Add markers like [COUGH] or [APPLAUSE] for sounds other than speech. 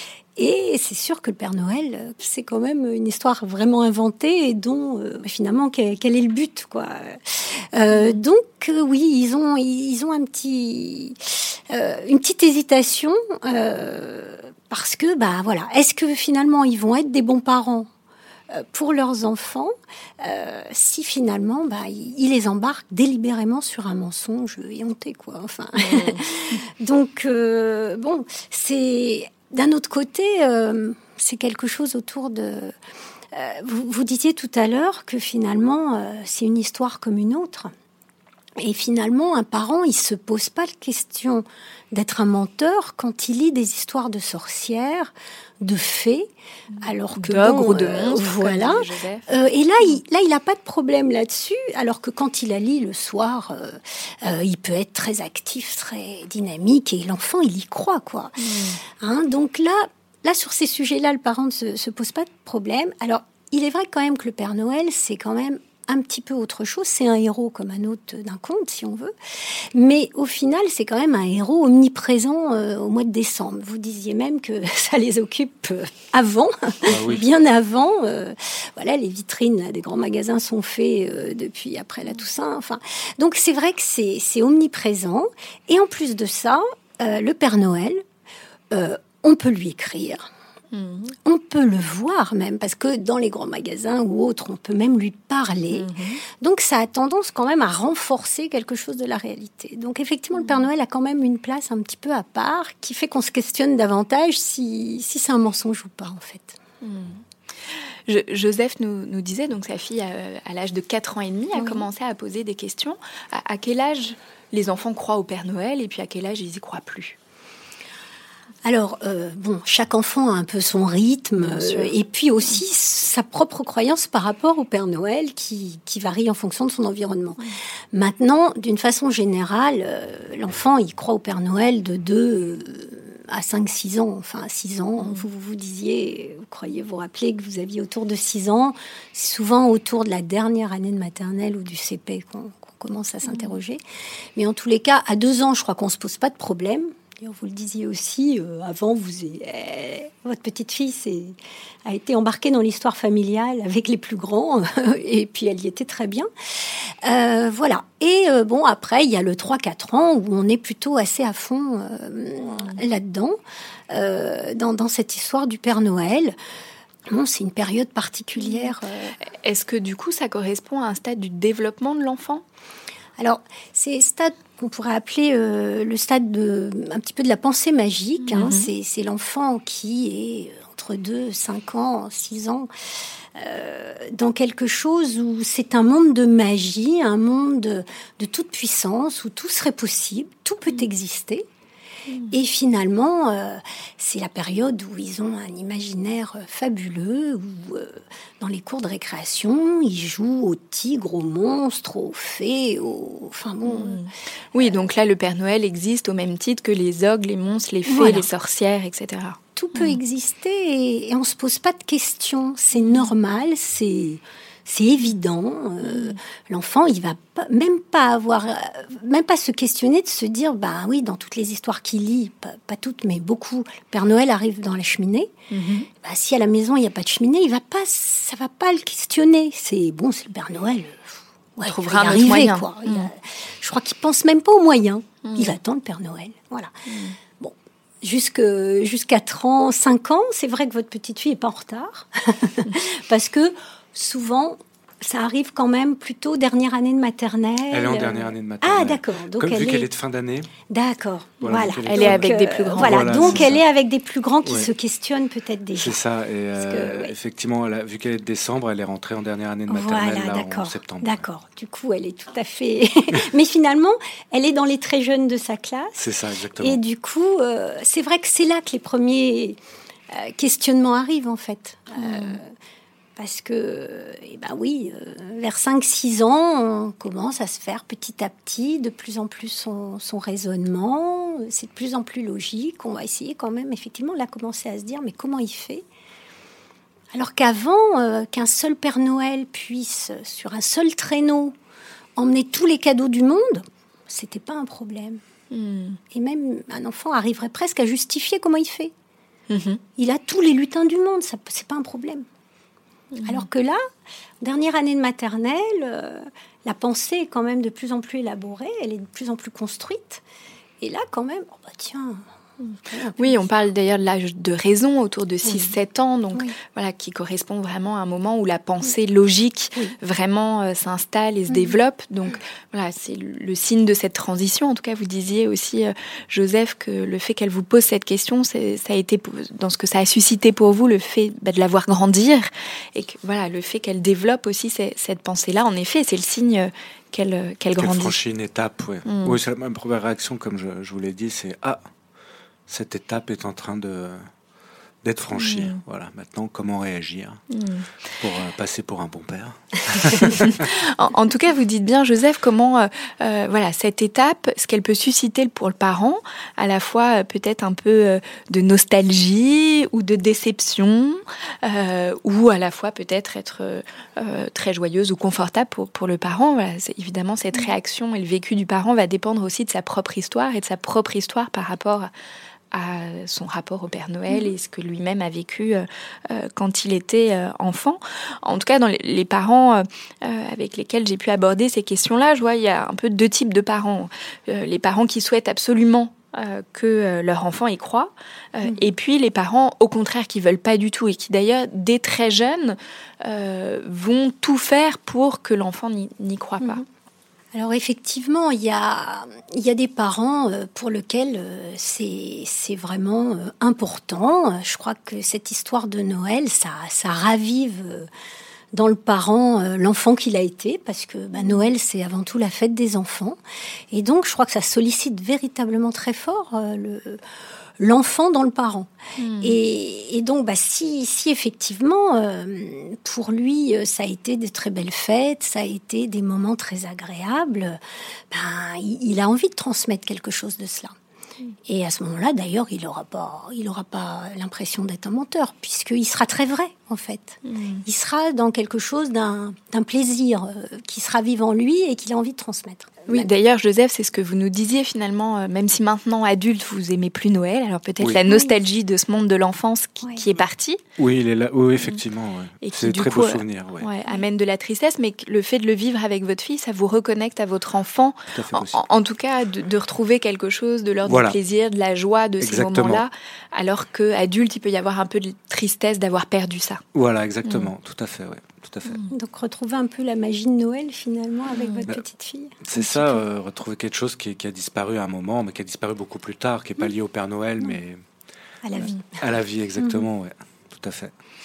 Et c'est sûr que le Père Noël, c'est quand même une histoire vraiment inventée et dont euh, finalement quel, est le but quoi. Euh, donc euh, oui, ils ont ils ont un petit une petite hésitation parce que bah voilà, est-ce que finalement ils vont être des bons parents pour leurs enfants si finalement bah, ils les embarquent délibérément sur un mensonge éhonté quoi enfin. [LAUGHS] Donc bon c'est d'un autre côté, euh, c'est quelque chose autour de... Euh, vous, disiez tout à l'heure que finalement, euh, c'est une histoire comme une autre. Et finalement, un parent, il se pose pas la question d'être un menteur quand il lit des histoires de sorcières, de fées, alors que ou de euh, voilà. Euh, et là, il, là, il n'a pas de problème là-dessus, alors que quand il la lit le soir, euh, il peut être très actif, très dynamique, et l'enfant, il y croit, quoi. Mm. Hein, donc là, là, sur ces sujets-là, le parent ne se, se pose pas de problème. Alors, il est vrai quand même que le Père Noël, c'est quand même un petit peu autre chose. C'est un héros comme un autre d'un conte, si on veut. Mais au final, c'est quand même un héros omniprésent euh, au mois de décembre. Vous disiez même que [LAUGHS] ça les occupe euh, avant, ah [LAUGHS] bien avant. Euh, voilà, les vitrines des grands magasins sont faites depuis après la Toussaint. Enfin, donc c'est vrai que c'est omniprésent. Et en plus de ça, le Père Noël, on peut lui écrire On peut le voir même, parce que dans les grands magasins ou autres, on peut même lui parler. Mhm. Donc ça a tendance quand même à renforcer quelque chose de la réalité. Donc effectivement, le Père Noël a quand même une place un petit peu à part, qui fait qu'on se questionne davantage si, c'est un mensonge ou pas, en fait. Joseph nous, disait, donc sa fille, euh, à, l'âge de 4 ans et demi, a commencé à poser des questions. à quel âge les enfants croient au Père Noël et puis à quel âge ils y croient plus? Alors, euh, bon, chaque enfant a un peu son rythme euh, et puis aussi sa propre croyance par rapport au Père Noël qui, varie en fonction de son environnement. Maintenant, d'une façon générale, euh, l'enfant, il croit au Père Noël de 2 à 5-6 ans. Enfin, à 6 ans, mm. vous, vous disiez, vous croyez vous rappeler que vous aviez autour de 6 ans. Souvent autour de la dernière année de maternelle ou du CP qu'on commence à s'interroger. Mais en tous les cas, à 2 ans, je crois qu'on se pose pas de problème vous le disiez aussi, euh, avant, eh, votre petite fille a été embarquée dans l'histoire familiale avec les plus grands, [LAUGHS] et puis elle y était très bien. Euh, voilà. Et euh, bon, après, il y a le 3-4 ans où on est plutôt assez à fond là-dedans, dans, dans, cette histoire du Père Noël. Bon, c'est une période particulière. Est-ce que du coup, ça correspond à un stade du développement de l'enfant? Alors, c'est stade qu'on pourrait appeler euh, le stade de, un petit peu de la pensée magique. Hein. Mhm. C'est l'enfant qui est entre 2, 5 ans, 6 ans, euh, dans quelque chose où c'est un monde de magie, un monde de, de, toute puissance, où tout serait possible, tout peut mhm. exister. Mm. Et finalement, euh, c'est la période où ils ont un imaginaire euh, fabuleux, où euh, dans les cours de récréation, ils jouent aux tigres, aux monstres, aux fées, aux... Enfin bon... Mm. Oui, donc là, le Père Noël existe au même titre que les ogres, les monstres, les fées, les sorcières, etc. Tout peut mm. exister et, et on se pose pas de questions. C'est normal, c'est c'est évident. Euh, l'enfant, il va même pas avoir, euh, même pas se questionner de se dire, bah oui, dans toutes les histoires qu'il lit, pas, toutes, mais beaucoup, Père Noël arrive dans la cheminée. Mhm. Bah, si à la maison il n'y a pas de cheminée, il va pas, ça va pas le questionner. C'est bon, c'est le Père Noël. Ouais, il trouvera un moyen. Quoi. Mhm. je crois qu'il pense même pas aux moyens. Mhm. Il attend le Père Noël. Voilà. Jusqu'à 30, 5 ans, c'est vrai que votre petite fille est pas en retard. [LAUGHS] Parce que souvent, ça arrive quand même plutôt dernière année de maternelle. Elle est en dernière année de maternelle. Ah, d'accord. Donc Comme vu qu'elle est de fin d'année. D'accord. Voilà. Elle, est, avec des plus grands. Voilà. donc elle est avec des plus grands qui se questionnent peut-être déjà. C'est ça. Et euh, effectivement, vu qu'elle est de décembre, elle est rentrée en dernière année de maternelle là, en septembre. D'accord. Du coup, elle est tout à fait. [LAUGHS] Mais finalement, elle est dans les très jeunes de sa classe. C'est ça, exactement. Et du coup, euh, c'est vrai que c'est là que les premiers questionnement arrive en fait. Mm. Parce que, eh ben oui, vers 5-6 ans, on commence à se faire petit à petit de plus en plus son, son raisonnement. C'est de plus en plus logique. On va essayer quand même, effectivement, là, commencer à se dire, mais comment il fait? Alors qu'avant, euh, qu'un seul Père Noël puisse, sur un seul traîneau, emmener tous les cadeaux du monde, c'était pas un problème. Hmm. Et même un enfant arriverait presque à justifier comment il fait. Mhm. Il a tous les lutins du monde, ça c'est pas un problème. Hmm. Alors que là, dernière année de maternelle, euh, la pensée est quand même de plus en plus élaborée, elle est de plus en plus construite. Et là, quand même, oh bah tiens, oui, on parle d'ailleurs de l'âge de raison autour de 6-7 ans, donc voilà, qui correspond vraiment à un moment où la pensée logique vraiment euh, s'installe et se développe. Donc voilà, c'est le signe de cette transition. En tout cas, vous disiez aussi, euh, Joseph, que le fait qu'elle vous pose cette question, ça a été dans ce que ça a suscité pour vous, le fait bah, de la voir grandir et que voilà, le fait qu'elle développe aussi cette pensée-là. En effet, c'est le signe euh, qu'elle qu'elle grandit. franchit une étape, oui. Mm. Oui, c'est la première réaction, comme je, je vous l'ai dit, c'est ah cette étape est en train de d'être franchie. Mm. Voilà. Maintenant, comment réagir mm. pour euh, passer pour un bon père [LAUGHS] en, tout cas, vous dites bien, Joseph, comment euh, euh, voilà cette étape, ce qu'elle peut susciter pour le parent, à la fois peut-être un peu de nostalgie ou de déception, ou à la fois peut-être être très joyeuse ou confortable pour, pour le parent. Voilà, évidemment, cette mm. réaction et le vécu du parent va dépendre aussi de sa propre histoire et de sa propre histoire par rapport à à son rapport au Père Noël et ce que lui-même a vécu euh, euh, quand il était euh, enfant. En tout cas, dans les, parents avec lesquels j'ai pu aborder ces questions-là, je vois il y a un peu deux types de parents. les parents qui souhaitent absolument que leur enfant y croit, mm. et puis les parents, au contraire, qui veulent pas du tout et qui d'ailleurs, dès très jeunes, vont tout faire pour que l'enfant n'y croit pas. Mm. Alors effectivement, il y a, il y des parents euh, pour lesquels euh, c'est vraiment euh, important. Je crois que cette histoire de Noël, ça, ça ravive dans le parent l'enfant qu'il a été, parce que bah, Noël, c'est avant tout la fête des enfants. Et donc, je crois que ça sollicite véritablement très fort le l'enfant dans le parent. Hmm. Et, donc, bah, si, si effectivement, euh, pour lui, euh, ça a été des très belles fêtes, ça a été des moments très agréables, ben, il a envie de transmettre quelque chose de cela. Et à ce moment-là, d'ailleurs, il n'aura pas, il aura pas l'impression d'être un menteur, puisqu'il sera très vrai, en fait. Mm. Il sera dans quelque chose d'un plaisir euh, qui sera vivant lui et qu'il a envie de transmettre. Oui, d'ailleurs, Joseph, c'est ce que vous nous disiez finalement, euh, même si maintenant, adulte, vous aimez plus Noël, alors peut-être la nostalgie de ce monde de l'enfance qui, est parti. Oui, il est là. oui effectivement. C'est très beau souvenir. amène de la tristesse, mais le fait de le vivre avec votre fille, ça vous reconnecte à votre enfant. en, tout cas, de, retrouver quelque chose de l'ordre du plaisir, de la joie de ces moments-là, alors qu'adulte, il peut y avoir un peu de tristesse d'avoir perdu ça. Voilà, exactement, mm. tout à fait, ouais. Tout à fait. Mm. Donc retrouver un peu la magie de Noël finalement avec mm. votre bah, petite fille. C'est ça, euh, retrouver quelque chose qui, a disparu à un moment, mais qui a disparu beaucoup plus tard, qui n'est pas lié au Père Noël, mais à la vie. À la vie, exactement, ouais, tout à fait.